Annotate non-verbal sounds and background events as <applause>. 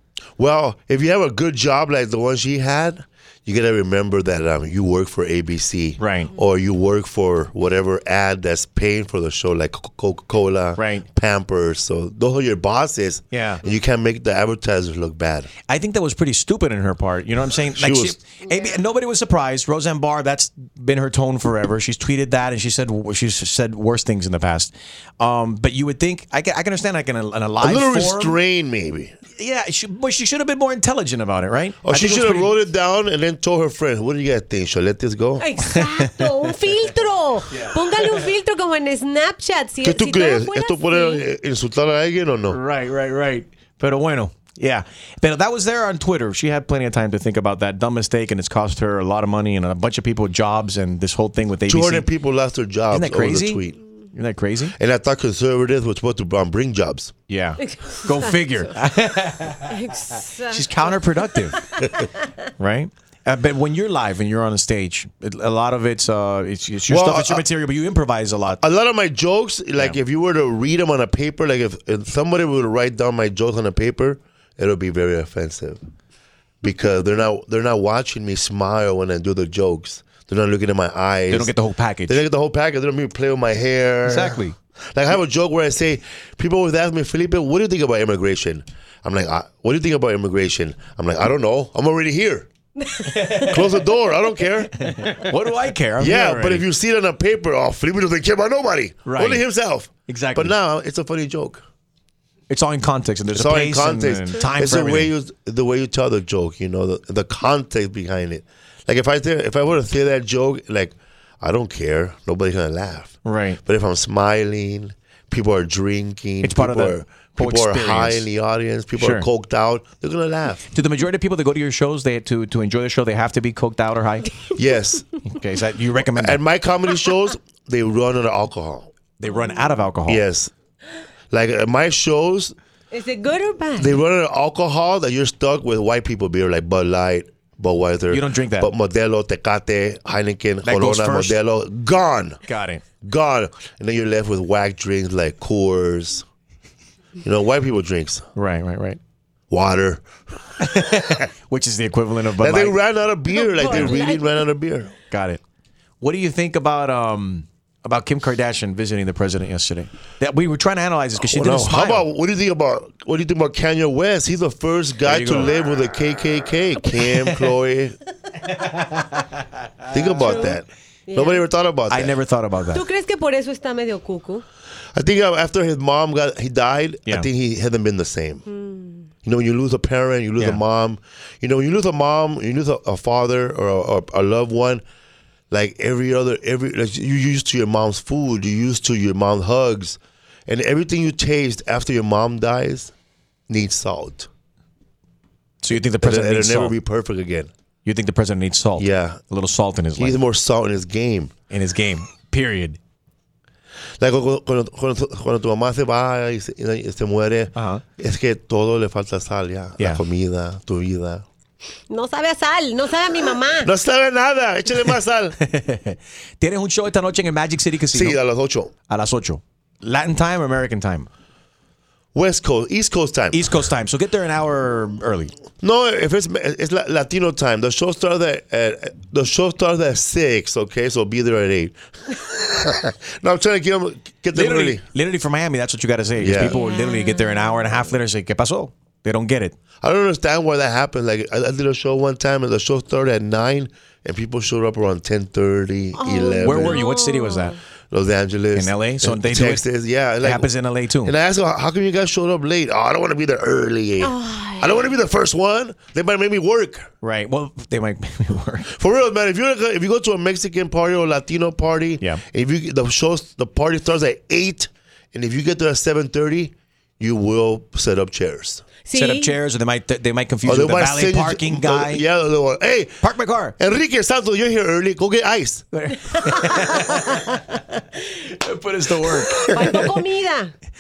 Well, if you have a good job like the one she had, you gotta remember that um, you work for ABC, Right. Or you work for whatever ad that's paying for the show, like Coca Cola, Right. Pampers. So those are your bosses. Yeah. and you can't make the advertisers look bad. I think that was pretty stupid in her part. You know what I'm saying? Like was- she- AB nobody was surprised. Roseanne Barr, that's been her tone forever. She's tweeted that, and she said she's said worse things in the past. Um, but you would think I can, I can understand like in a, in a A live little forum- restraint, maybe. Yeah, she, but she should have been more intelligent about it, right? Or I Oh, she think was should have pretty- wrote it down and then told her friends, "What do you guys think? Should I let this go?" Exacto, un filtro. Póngale un filtro como en Snapchat. Si, ¿Qué tú si todo crees? fuera ¿Esto así. puede eh, insultar a alguien o no? Right, right, right. Pero bueno. Yeah. But that was there on Twitter. She had plenty of time to think about that dumb mistake, and it's cost her a lot of money and a bunch of people jobs and this whole thing with ABC. Two hundred people lost their jobs Isn't that over the crazy? tweet. Isn't that crazy? And I thought conservatives were supposed to um, bring jobs. Yeah. Go figure. She's counterproductive, right? Uh, but when you're live and you're on a stage, it, a lot of it's uh, it's, it's your Well, stuff, it's your I- material, but you improvise a lot. a lot of my jokes, like if you were to read them on a paper, like if, if somebody would write down my jokes on a paper, it'll be very offensive because they're not they're not watching me smile when I do the jokes. They're not looking at my eyes. they don't get the whole package. They don't get the whole package. They don't even play with my hair. Exactly. Like I have a joke where I say, people always ask me, Felipe, what do you think about immigration? I'm like, I, what do you think about immigration? I'm like, I don't know. I'm already here. <laughs> Close the door. I don't care. what do I care? I'm Yeah, here but already. if you see it on a paper, oh, Felipe doesn't care about nobody, Right. only himself. Exactly. But now it's a funny joke. it's all in context and there's It's a all place in context. and, and time it's for the way everything. you the way you tell the joke. You know the, the context behind it. Like if I say, if I were to say that joke, like I don't care, nobody's gonna laugh. Right. But if I'm smiling, people are drinking. It's part of people the are- whole People are high experience. in the audience. People are Sure. coked out. They're gonna laugh. Do the majority of people that go to your shows, they to to enjoy the show, they have to be coked out or high? <laughs> Yes. okay, is that you recommend At that? my comedy shows, they run out of alcohol. They run out of alcohol. Yes. Like at my shows, Is it good or bad? they run out of alcohol that you're stuck with white people beer like Bud Light, Budweiser. You don't drink that. But Modelo, Tecate, Heineken, That goes Corona, first? Modelo, gone, Got it. gone. And then you're left with whack drinks like Coors. You know, white people drinks Right, right, right. water. Which is the equivalent of Bud Like, they Light. ran out of beer. Like they really ran out of beer. Got it. What do you think about um about Kim Kardashian visiting the president yesterday? That we were trying to analyze this because she Well, didn't Oh, no, smile. How about what do you think about what do you think about Kanye West? He's the first guy you to go. live with a KKK. Kim, Chloe. <laughs> think about that. Nobody ever thought about that. I never thought about ¿Tú that. crees que por eso está medio cucu? I think uh, after his mom got he died, Yeah. I think he hasn't been the same. You know, when you lose a parent, you lose Yeah. a mom. You know, when you lose a mom, you lose a, a father or a, a, a loved one. Like every other, every like you used to your mom's food, you used to your mom's hugs, and everything you taste after your mom dies needs salt. So you think the It'll, president it'll needs never salt? be perfect again. you think the president needs salt? Yeah. a little salt in his He life, needs more salt in his game. in his game. Period. Like, cu- cu- cuando, cuando tu- cuando tu mamá se va y se, y se muere, Ajá. es que todo le falta sal ya. Yeah. La comida, tu vida. No sabe a sal, no sabe a mi mamá. No sabe nada, échale <laughs> más sal. Tienes un show esta noche en el Magic City Casino sí, uh, a las 8. a las 8. Latin time or American time? West Coast, East Coast time. East Coast time. So get there an hour early. no, if it's, it's la- Latino time. The show starts at, at the show starts at 6, okay? So be there at 8. <laughs> no, I'm trying to get, 'em- get them Literally, early. literally from Miami, that's what you got to say. 'cause Yeah. People literally get there an hour and a half later and say, ¿Qué pasó? They don't get it. I don't understand why that happened. Like I, I did a show one time and the show started at 9 and people showed up around 10:30, 11. Where were you? What city was that? Los Angeles. In LA? So they do it- Texas, yeah. It happens in LA too. And I asked them, how come you guys showed up late? Oh, I don't want to be there early. I don't want to be the first one. They might make me work. Right. Well, they might <laughs> make me work. For real, man. If you if you go to a Mexican party or a Latino party, Yeah. If you the show the party starts at eight, and if you get there at seven thirty, you will set up chairs. Sí. Set up chairs, or they might they might confuse Or you they with the might valet send you- parking or- guy. yeah, or they want, hey, Park my car. Enrique Santos, you're here early. Go get <laughs> ice. Put us to <laughs> work. Faltó comida.